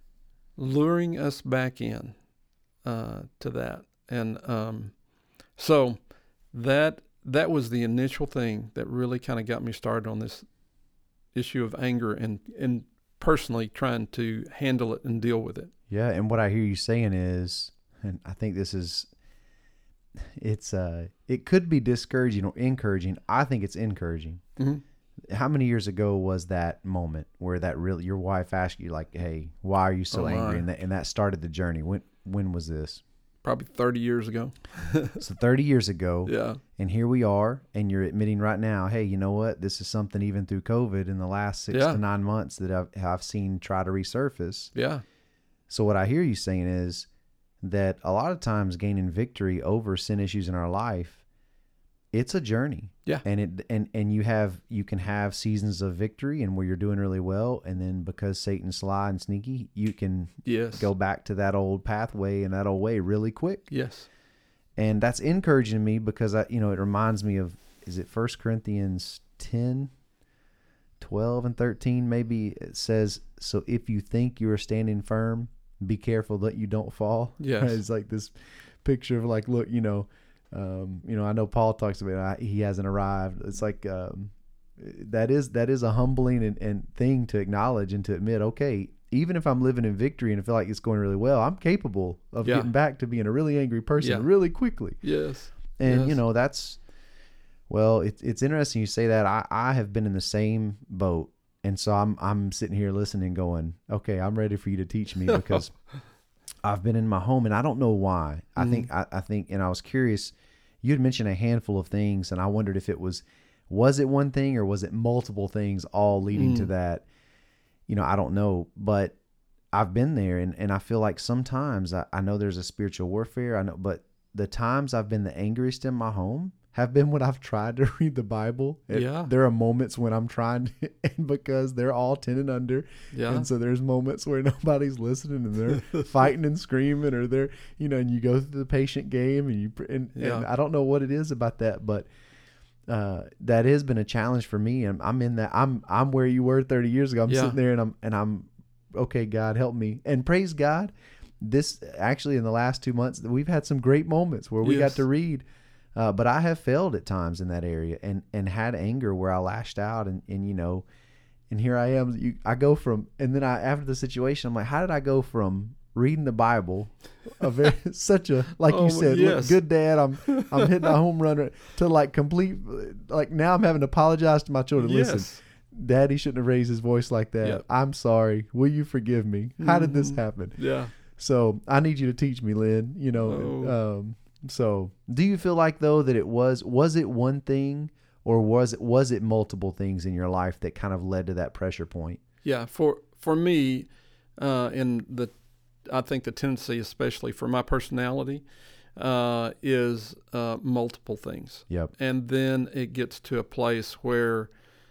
luring us back in uh, to that. And um, so that that was the initial thing that really kind of got me started on this issue of anger and and personally trying to handle it and deal with it. Yeah, and what I hear you saying is, and I think this is, it's uh, it could be discouraging or encouraging. I think it's encouraging. Mm-hmm. How many years ago was that moment where that really your wife asked you like, "Hey, why are you so Oh, angry?" And that and that started the journey. When when was this? Probably 30 years ago. So thirty years ago. Yeah. And here we are, and you're admitting right now, hey, you know what? This is something even through COVID in the last six Yeah. to nine months that I've, I've seen try to resurface. Yeah. So what I hear you saying is that a lot of times gaining victory over sin issues in our life, it's a journey. Yeah. And it and and you have you can have seasons of victory and where you're doing really well, and then because Satan's sly and sneaky, you can Yes. go back to that old pathway and that old way really quick. Yes. And that's encouraging me because I you know it reminds me of is it First Corinthians 10 12 and 13 maybe it says so if you think you are standing firm be careful that you don't fall Yes. it's like this picture of like look you know um, you know I know Paul talks about it, he hasn't arrived it's like um, that is that is a humbling and, and thing to acknowledge and to admit okay even if I'm living in victory and I feel like it's going really well I'm capable of Yeah. getting back to being a really angry person Yeah. really quickly Yes. and you know that's well it's it's interesting you say that I, I have been in the same boat and so I'm I'm sitting here listening going okay I'm ready for you to teach me because I've been in my home and I don't know why. I think mm-hmm. I, I think and I was curious you had mentioned a handful of things and I wondered if it was was it one thing or was it multiple things all leading to mm. that? You know I don't know but I've been there and, and I feel like sometimes I, I know there's a spiritual warfare I know but the times I've been the angriest in my home have been when I've tried to read the Bible. And Yeah. There are moments when I'm trying to, and because they're all 10 and under. Yeah. And so there's moments where nobody's listening and they're fighting and screaming or they're, you know, and you go through the patient game and you, and, and I don't know what it is about that, but uh, that has been a challenge for me. And I'm in that, I'm, I'm where you were 30 years ago. I'm Yeah. sitting there and I'm, and I'm, okay, God help me. And praise God. This actually in the last two months, we've had some great moments where we got to read uh, but I have failed at times in that area and, and had anger where I lashed out and, and you know, and here I am. You, I go from, and then I after the situation, I'm like, how did I go from reading the Bible, a very such a like Oh, you said, yes. look, good dad, I'm I'm hitting a home run to like complete, like now I'm having to apologize to my children. Listen. Daddy shouldn't have raised his voice like that. Yep. I'm sorry. Will you forgive me? How did this Mhm. happen? Yeah. So I need you to teach me, Lynn. You know, Oh. um, so do you feel like though that it was was it one thing or was it was it multiple things in your life that kind of led to that pressure point? Yeah, for for me, uh, and the I think the tendency, especially for my personality, uh, is uh, multiple things, Yep. and then it gets to a place where